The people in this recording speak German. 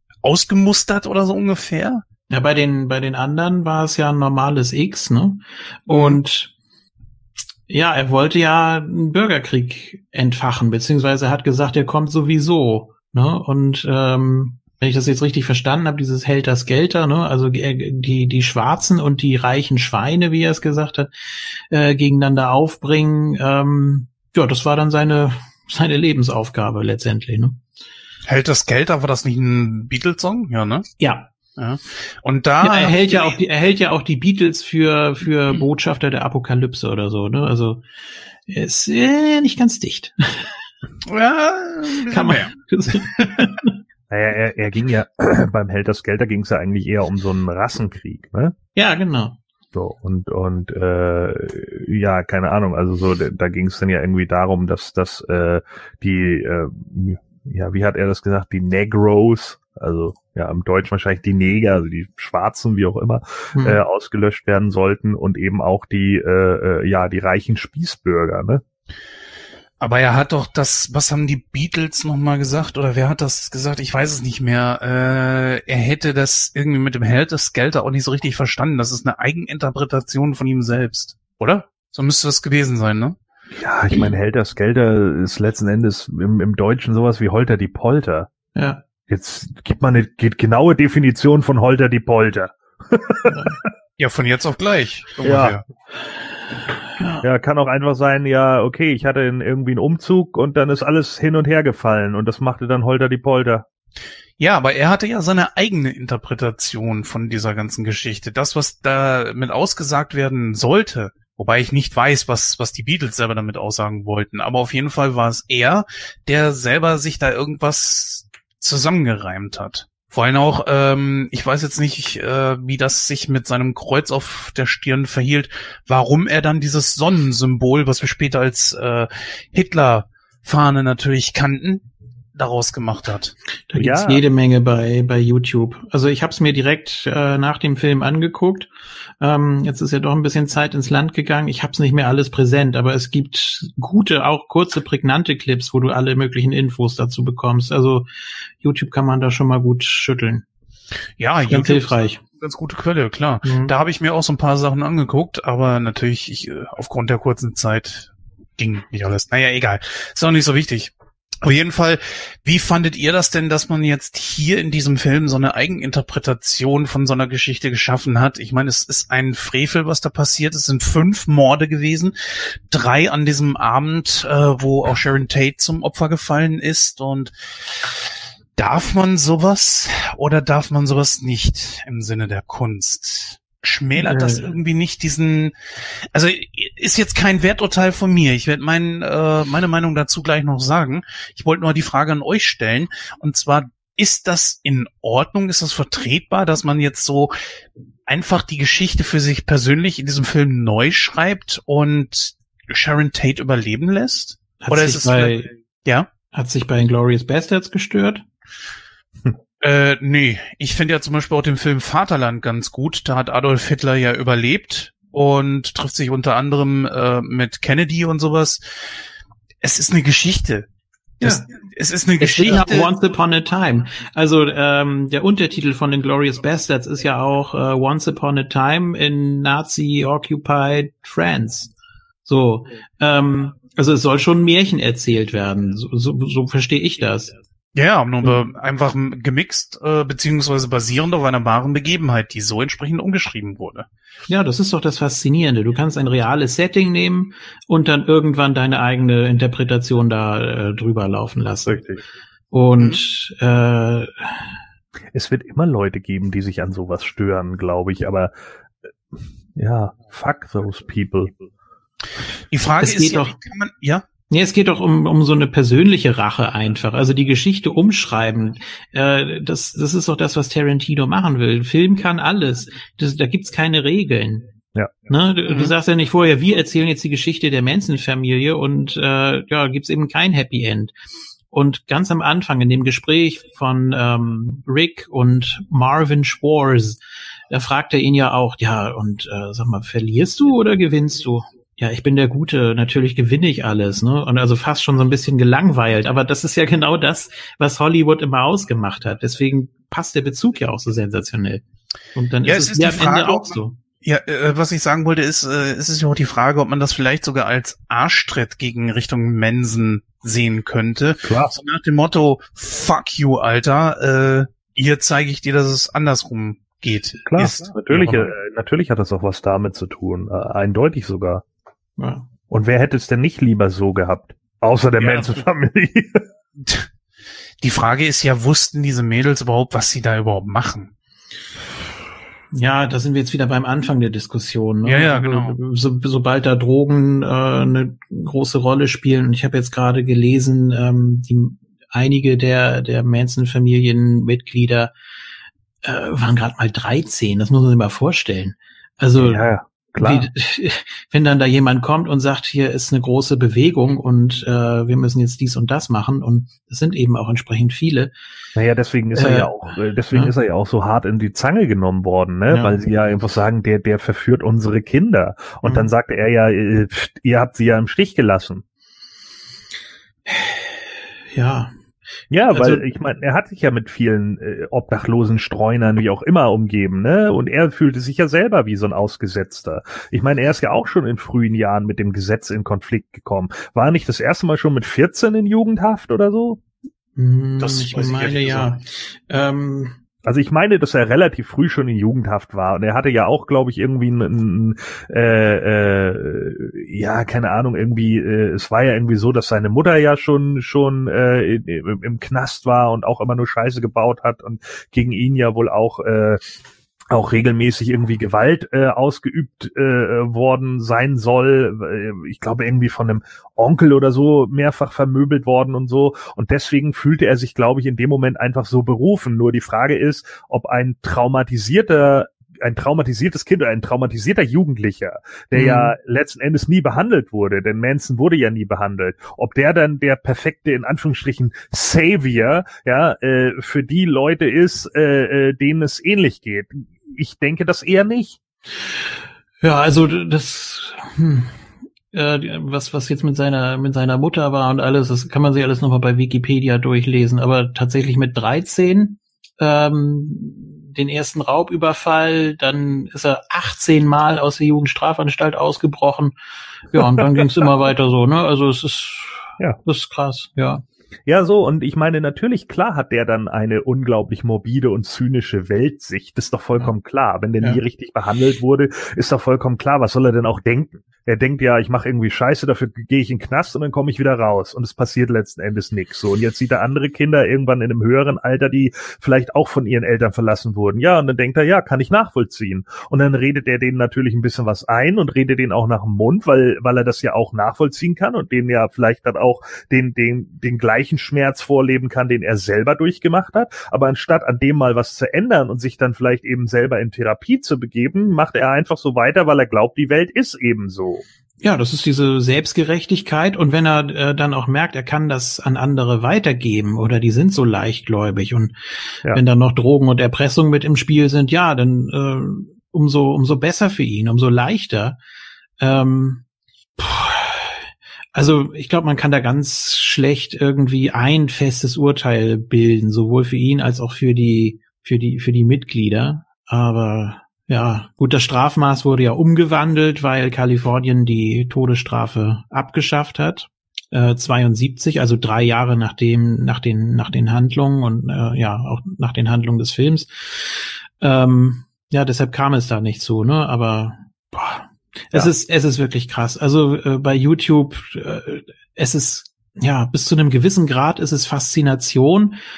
ausgemustert oder so ungefähr? Ja, bei den, bei den anderen war es ja ein normales X, ne? Und ja, er wollte ja einen Bürgerkrieg entfachen, beziehungsweise er hat gesagt, er kommt sowieso, ne? Und ähm, wenn ich das jetzt richtig verstanden habe, dieses Helter Skelter, ne, also die, die Schwarzen und die reichen Schweine, wie er es gesagt hat, äh, gegeneinander aufbringen, ähm, ja, das war dann seine, seine Lebensaufgabe letztendlich, ne? Helter Skelter, war das nicht ein Beatles-Song? Ja, ne? Ja. Ja. Und da. Ja, er hält ja auch die, er hält ja auch die Beatles für, für Botschafter der Apokalypse oder so, ne? Also, ist äh, nicht ganz dicht. Ja, kann man. Naja, er, er ging ja beim Held das Geld, da ging es ja eigentlich eher um so einen Rassenkrieg, ne? Ja, genau. So, und, und äh, ja, keine Ahnung, also so, da ging es dann ja irgendwie darum, dass, dass äh, die, äh, ja, wie hat er das gesagt, die Negros, also ja, im Deutsch wahrscheinlich die Neger, also die Schwarzen, wie auch immer, hm. äh, ausgelöscht werden sollten und eben auch die, äh, äh ja, die reichen Spießbürger, ne? Aber er hat doch das, was haben die Beatles nochmal gesagt? Oder wer hat das gesagt? Ich weiß es nicht mehr. Äh, er hätte das irgendwie mit dem Held des Gelder auch nicht so richtig verstanden. Das ist eine Eigeninterpretation von ihm selbst. Oder? So müsste das gewesen sein, ne? Ja, ich meine, Helter Skelter ist letzten Endes im, im Deutschen sowas wie Holter die Polter. Ja. Jetzt gibt man eine genaue Definition von Holter die Polter. ja, von jetzt auf gleich. Ja. Ja, kann auch einfach sein, ja, okay, ich hatte irgendwie einen Umzug und dann ist alles hin und her gefallen und das machte dann Holter die Polter. Ja, aber er hatte ja seine eigene Interpretation von dieser ganzen Geschichte. Das, was da mit ausgesagt werden sollte, wobei ich nicht weiß, was, was die Beatles selber damit aussagen wollten, aber auf jeden Fall war es er, der selber sich da irgendwas zusammengereimt hat. Vor allem auch, ähm, ich weiß jetzt nicht, äh, wie das sich mit seinem Kreuz auf der Stirn verhielt, warum er dann dieses Sonnensymbol, was wir später als äh, Hitler-Fahne natürlich kannten, daraus gemacht hat. Da gibt's ja. jede Menge bei, bei YouTube. Also ich habe es mir direkt äh, nach dem Film angeguckt. Ähm, jetzt ist ja doch ein bisschen Zeit ins Land gegangen. Ich habe es nicht mehr alles präsent, aber es gibt gute, auch kurze, prägnante Clips, wo du alle möglichen Infos dazu bekommst. Also YouTube kann man da schon mal gut schütteln. Ja, ganz YouTube hilfreich. Ganz gute Quelle, klar. Mhm. Da habe ich mir auch so ein paar Sachen angeguckt, aber natürlich ich, äh, aufgrund der kurzen Zeit ging nicht alles. Naja, egal. Ist auch nicht so wichtig. Auf jeden Fall, wie fandet ihr das denn, dass man jetzt hier in diesem Film so eine Eigeninterpretation von so einer Geschichte geschaffen hat? Ich meine, es ist ein Frevel, was da passiert. Es sind fünf Morde gewesen, drei an diesem Abend, äh, wo auch Sharon Tate zum Opfer gefallen ist. Und darf man sowas oder darf man sowas nicht im Sinne der Kunst? Schmälert das irgendwie nicht diesen, also ist jetzt kein Werturteil von mir. Ich werde mein, äh, meine Meinung dazu gleich noch sagen. Ich wollte nur die Frage an euch stellen. Und zwar, ist das in Ordnung? Ist das vertretbar, dass man jetzt so einfach die Geschichte für sich persönlich in diesem Film neu schreibt und Sharon Tate überleben lässt? Hat Oder ist es bei, ja? Hat sich bei Inglourious Bastards gestört? Äh, nee, ich finde ja zum Beispiel auch den Film Vaterland ganz gut. Da hat Adolf Hitler ja überlebt und trifft sich unter anderem äh, mit Kennedy und sowas. Es ist eine Geschichte. Ja. Es, ist eine es Geschichte. Once Upon a Time. Also ähm, der Untertitel von den Glorious Bastards ist ja auch äh, Once Upon a Time in Nazi-occupied France. So, ähm, also es soll schon ein Märchen erzählt werden. So, so, so verstehe ich das. Ja, nur mhm. einfach gemixt, äh, beziehungsweise basierend auf einer wahren Begebenheit, die so entsprechend umgeschrieben wurde. Ja, das ist doch das Faszinierende. Du kannst ein reales Setting nehmen und dann irgendwann deine eigene Interpretation da äh, drüber laufen lassen. Richtig. Und mhm. äh, es wird immer Leute geben, die sich an sowas stören, glaube ich, aber äh, ja, fuck those people. Die Frage es ist ja, doch, kann man, ja? Nee, es geht doch um, um so eine persönliche Rache einfach. Also die Geschichte umschreiben. Äh, das, das ist doch das, was Tarantino machen will. Film kann alles. Das, da gibt's keine Regeln. Ja. Ne? Du, mhm. du sagst ja nicht vorher, wir erzählen jetzt die Geschichte der Manson-Familie und äh, ja, gibt's eben kein Happy End. Und ganz am Anfang in dem Gespräch von ähm, Rick und Marvin Schwartz, da fragt er ihn ja auch, ja, und äh, sag mal, verlierst du oder gewinnst du? Ja, ich bin der Gute, natürlich gewinne ich alles, ne? Und also fast schon so ein bisschen gelangweilt. Aber das ist ja genau das, was Hollywood immer ausgemacht hat. Deswegen passt der Bezug ja auch so sensationell. Und dann ja, ist es es ist ja die am Ende Frage, auch so. Ja, äh, was ich sagen wollte, ist, äh, es ist ja auch die Frage, ob man das vielleicht sogar als Arschtritt gegen Richtung Mensen sehen könnte. Klar. So nach dem Motto, fuck you, Alter, äh, hier zeige ich dir, dass es andersrum geht. Klar, Ist. natürlich, Ja. äh, natürlich hat das auch was damit zu tun. Äh, eindeutig sogar. Ja. Und wer hätte es denn nicht lieber so gehabt? Außer der Ja. Manson-Familie. Die Frage ist ja, wussten diese Mädels überhaupt, was sie da überhaupt machen? Ja, da sind wir jetzt wieder beim Anfang der Diskussion. Ne? Ja, ja, genau. So, sobald da Drogen äh, eine große Rolle spielen, und ich habe jetzt gerade gelesen, ähm, die einige der der Manson-Familienmitglieder äh, waren gerade mal 13. Das muss man sich mal vorstellen. Also ja, klar. wie, wenn dann da jemand kommt und sagt, hier ist eine große Bewegung und äh, wir müssen jetzt dies und das machen, und es sind eben auch entsprechend viele. Naja, deswegen ist er Äh, ja auch, äh, deswegen ja. ist er ja auch so hart in die Zange genommen worden, ne? Ja. Weil sie ja einfach sagen, der, der verführt unsere Kinder. Und Mhm. dann sagte er ja, äh, ihr habt sie ja im Stich gelassen. Ja, Ja, Also- weil ich meine, er hat sich ja mit vielen äh, obdachlosen Streunern, wie auch immer, umgeben, ne? Und er fühlte sich ja selber wie so ein Ausgesetzter. Ich meine, er ist ja auch schon in frühen Jahren mit dem Gesetz in Konflikt gekommen. War nicht das erste Mal schon mit 14 in Jugendhaft oder so? Hm, Das ich meine ja. Ähm, Also ich meine, dass er relativ früh schon in Jugendhaft war und er hatte ja auch, glaube ich, irgendwie ein, äh, äh, ja keine Ahnung irgendwie. Äh, es war ja irgendwie so, dass seine Mutter ja schon schon äh, im, im Knast war und auch immer nur Scheiße gebaut hat und gegen ihn ja wohl auch äh, auch regelmäßig irgendwie Gewalt äh, ausgeübt äh, worden sein soll. Äh, Ich glaube irgendwie von einem Onkel oder so mehrfach vermöbelt worden und so. Und deswegen fühlte er sich, glaube ich, in dem Moment einfach so berufen. Nur die Frage ist, ob ein traumatisierter ein traumatisiertes Kind oder ein traumatisierter Jugendlicher, der Mhm. ja letzten Endes nie behandelt wurde, denn Manson wurde ja nie behandelt, ob der dann der perfekte, in Anführungsstrichen, Savior, ja, äh, für die Leute ist, äh, äh, denen es ähnlich geht. Ich denke das eher nicht. Ja, also das, hm, äh, was was jetzt mit seiner mit seiner Mutter war und alles, das kann man sich alles nochmal bei Wikipedia durchlesen. Aber tatsächlich mit 13 ähm, den ersten Raubüberfall, dann ist er 18 Mal aus der Jugendstrafanstalt ausgebrochen. Ja, und dann ging es immer weiter so. Ne, also es ist Ja. das ist krass. Ja. Ja, so, und ich meine, natürlich, klar hat der dann eine unglaublich morbide und zynische Weltsicht. Das ist doch vollkommen klar. Wenn der Ja. nie richtig behandelt wurde, ist doch vollkommen klar, was soll er denn auch denken? Er denkt ja, ich mache irgendwie Scheiße, dafür gehe ich in den Knast und dann komme ich wieder raus. Und es passiert letzten Endes nichts. So, und jetzt sieht er andere Kinder irgendwann in einem höheren Alter, die vielleicht auch von ihren Eltern verlassen wurden. Ja, und dann denkt er, ja, kann ich nachvollziehen. Und dann redet er denen natürlich ein bisschen was ein und redet denen auch nach dem Mund, weil, weil er das ja auch nachvollziehen kann und denen ja vielleicht dann auch den, den, den gleichen Schmerz vorleben kann, den er selber durchgemacht hat. Aber anstatt an dem mal was zu ändern und sich dann vielleicht eben selber in Therapie zu begeben, macht er einfach so weiter, weil er glaubt, die Welt ist eben so. Ja, das ist diese Selbstgerechtigkeit und wenn er äh, dann auch merkt, er kann das an andere weitergeben oder die sind so leichtgläubig und Ja. wenn dann noch Drogen und Erpressung mit im Spiel sind, ja, dann äh, umso umso besser für ihn, umso leichter. Ähm, puh, also ich glaube, man kann da ganz schlecht irgendwie ein festes Urteil bilden, sowohl für ihn als auch für die für die für die Mitglieder. Aber ja, gut, das Strafmaß wurde ja umgewandelt, weil Kalifornien die Todesstrafe abgeschafft hat. Äh, 72, also drei Jahre nachdem, nach den, nach den Handlungen und äh, ja, auch nach den Handlungen des Films. Ähm, ja, deshalb kam es da nicht zu, ne? Aber boah, es Ja. ist, es ist wirklich krass. Also äh, bei YouTube, äh, es ist, ja, bis zu einem gewissen Grad ist es Faszination,